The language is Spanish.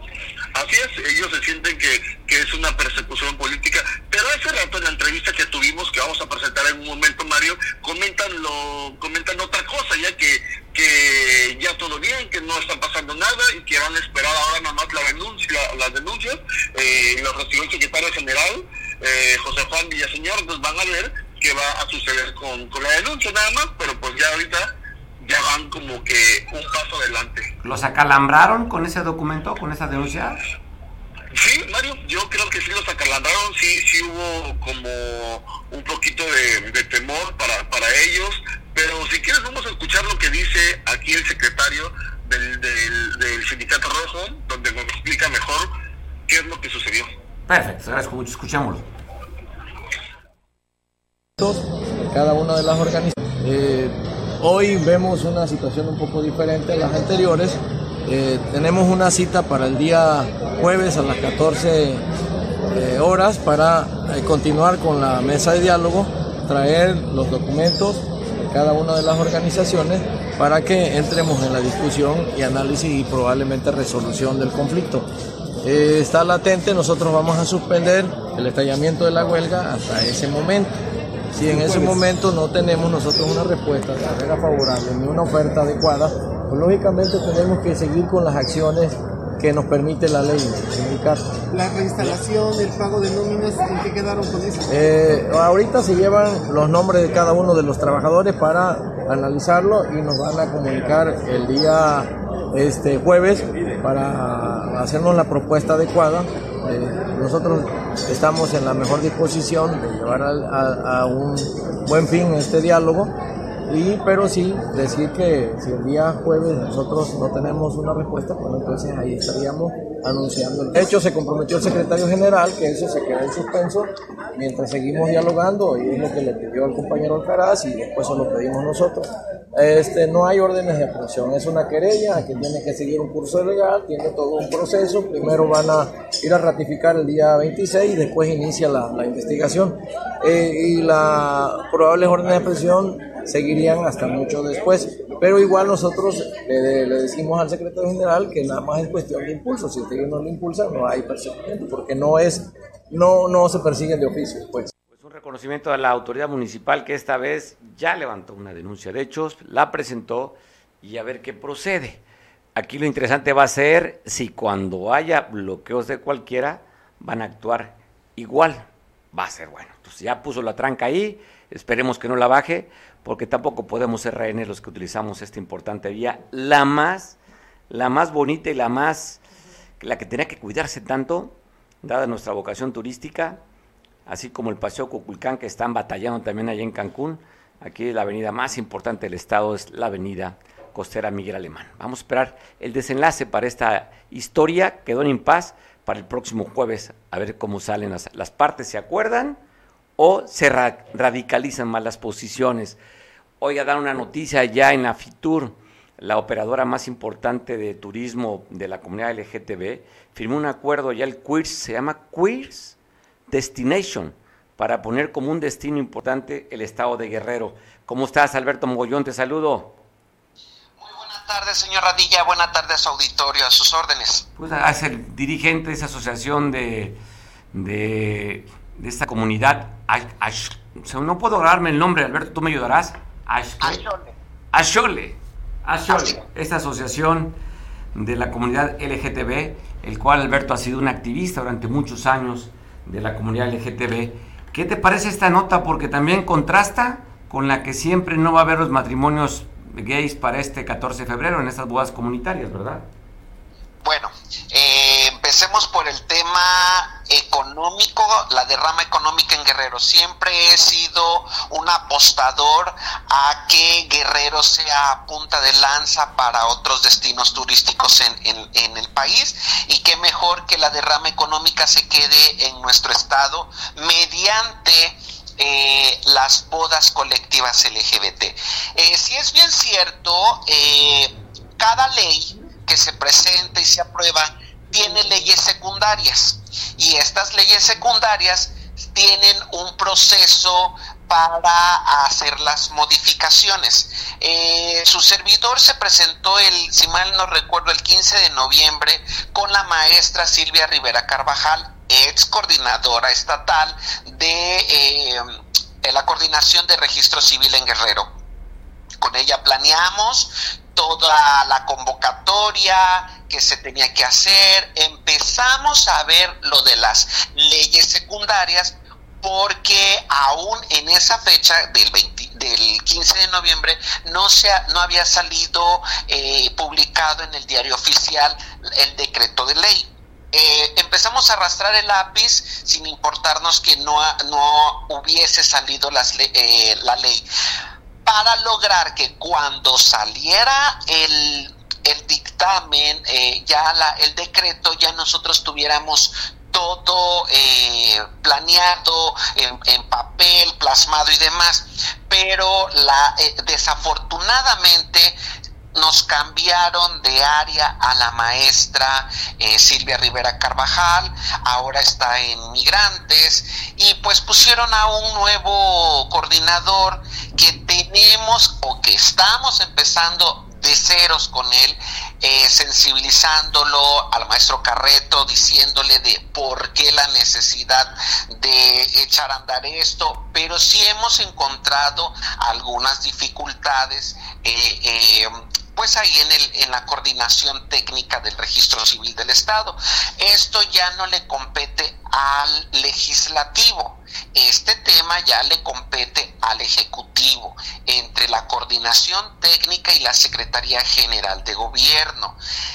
Así es, ellos se sienten que, que es una persecución política, pero hace rato en la entrevista que tuvimos, que vamos a presentar en un momento, Mario, comentan lo, comentan otra cosa, ya que, que ya todo bien, que no está pasando nada y que van a esperar ahora nada más la denuncia, las denuncias, eh, los recibió el secretario general, eh, José Juan Villaseñor, pues van a ver qué va a suceder con, con la denuncia nada más, pero pues ya ahorita ya van como que un paso adelante. ¿Los acalambraron con ese documento, con esa denuncia? Sí, Mario, yo creo que sí los acalambraron, sí, sí hubo como un poquito de, temor para, para ellos, pero si quieres vamos a escuchar lo que dice aquí el secretario del, del, del Sindicato Rojo, donde nos explica mejor qué es lo que sucedió. Perfecto, gracias mucho, escuchámoslo. Cada una de las organizaciones. Eh, hoy vemos una situación un poco diferente a las anteriores. Eh, tenemos una cita para el día jueves a las 14 eh, horas para continuar con la mesa de diálogo, traer los documentos de cada una de las organizaciones para que entremos en la discusión y análisis y probablemente resolución del conflicto. Está latente, nosotros vamos a suspender el estallamiento de la huelga hasta ese momento. Si en ese momento no tenemos nosotros una respuesta de manera favorable ni una oferta adecuada, pues lógicamente tenemos que seguir con las acciones que nos permite la ley. La reinstalación, el pago de nóminas, ¿en qué quedaron con eso? Eh, ahorita se llevan los nombres de cada uno de los trabajadores para analizarlo y nos van a comunicar el día este jueves para hacernos la propuesta adecuada. Eh, nosotros estamos en la mejor disposición de llevar a, un buen fin este diálogo y, pero sí, decir que si el día jueves nosotros no tenemos una respuesta, pues entonces ahí estaríamos anunciando. De hecho, se comprometió el secretario general que eso se queda en suspenso mientras seguimos dialogando y es lo que le pidió el compañero Alcaraz y después se lo pedimos nosotros. Este, no hay órdenes de aprehensión, es una querella que tiene que seguir un curso legal, tiene todo un proceso. Primero van a ir a ratificar el día 26 y después inicia la, la investigación. Eh, y las probables órdenes de aprehensión seguirían hasta mucho después. Pero igual nosotros le, decimos al secretario general que nada más es cuestión de impulso. Si usted no lo impulsa, no hay perseguimiento, porque no es, no, no se persiguen de oficio, pues. pues. un reconocimiento a la autoridad municipal que esta vez ya levantó una denuncia de hechos, la presentó y a ver qué procede. Aquí lo interesante va a ser si cuando haya bloqueos de cualquiera van a actuar igual. Va a ser bueno. Entonces ya puso la tranca ahí, esperemos que no la baje, porque tampoco podemos ser rehenes los que utilizamos esta importante vía, la más, la más bonita y la más, la que tenía que cuidarse tanto, dada nuestra vocación turística, así como el Paseo Cuculcán, que están batallando también allá en Cancún. Aquí la avenida más importante del estado es la avenida costera Miguel Alemán. Vamos a esperar el desenlace para esta historia, quedó en paz para el próximo jueves, a ver cómo salen las, las partes, ¿se acuerdan? O se ra radicalizan más las posiciones. Hoy a dar una noticia ya en la FITUR, la operadora más importante de turismo de la comunidad LGTB, firmó un acuerdo ya el QUEERS, se llama QUEERS Destination, para poner como un destino importante el estado de Guerrero. ¿Cómo estás, Alberto Mogollón? Te saludo. Muy buenas tardes, señor Radilla. Buenas tardes a su auditorio, a sus órdenes. Pues es el dirigente de esa asociación de, de, de esta comunidad. no puedo agarrarme el nombre, Alberto, ¿tú me ayudarás? Ashole. Ashole. Esta asociación de la comunidad LGTB, el cual Alberto ha sido un activista durante muchos años de la comunidad LGTB. ¿Qué te parece esta nota? Porque también contrasta con la que siempre no va a haber los matrimonios gays para este 14 de febrero en estas bodas comunitarias, ¿verdad? Bueno, eh, por el tema económico, la derrama económica en Guerrero. Siempre he sido un apostador a que Guerrero sea punta de lanza para otros destinos turísticos en, el país y que mejor que la derrama económica se quede en nuestro estado mediante eh, las bodas colectivas LGBT. Eh, si es bien cierto, eh, cada ley que se presenta y se aprueba tiene leyes secundarias y estas leyes secundarias tienen un proceso para hacer las modificaciones. Eh, su servidor se presentó el, si mal no recuerdo, el 15 de noviembre con la maestra Silvia Rivera Carvajal, ex coordinadora estatal de eh, la coordinación de registro civil en Guerrero. Con ella planeamos toda la convocatoria que se tenía que hacer, empezamos a ver lo de las leyes secundarias porque aún en esa fecha del, del 15 de noviembre no, se no había salido eh, publicado en el diario oficial el decreto de ley. Eh, empezamos a arrastrar el lápiz sin importarnos que no, no hubiese salido las, eh, la ley para lograr que cuando saliera el, el dictamen, eh, ya la, el decreto, ya nosotros tuviéramos todo eh, planeado en, en, papel, plasmado y demás. Pero la, eh, desafortunadamente nos cambiaron de área a la maestra eh, Silvia Rivera Carvajal, ahora está en Migrantes, y pues pusieron a un nuevo coordinador que tenemos o que estamos empezando de ceros con él, eh, sensibilizándolo al maestro Carreto, diciéndole de por qué la necesidad de echar a andar esto, pero sí hemos encontrado algunas dificultades eh, pues ahí en, el, en la coordinación técnica del registro civil del Estado. Esto ya no le compete al legislativo. Este tema ya le compete al Ejecutivo, entre la coordinación técnica y la Secretaría General de Gobierno.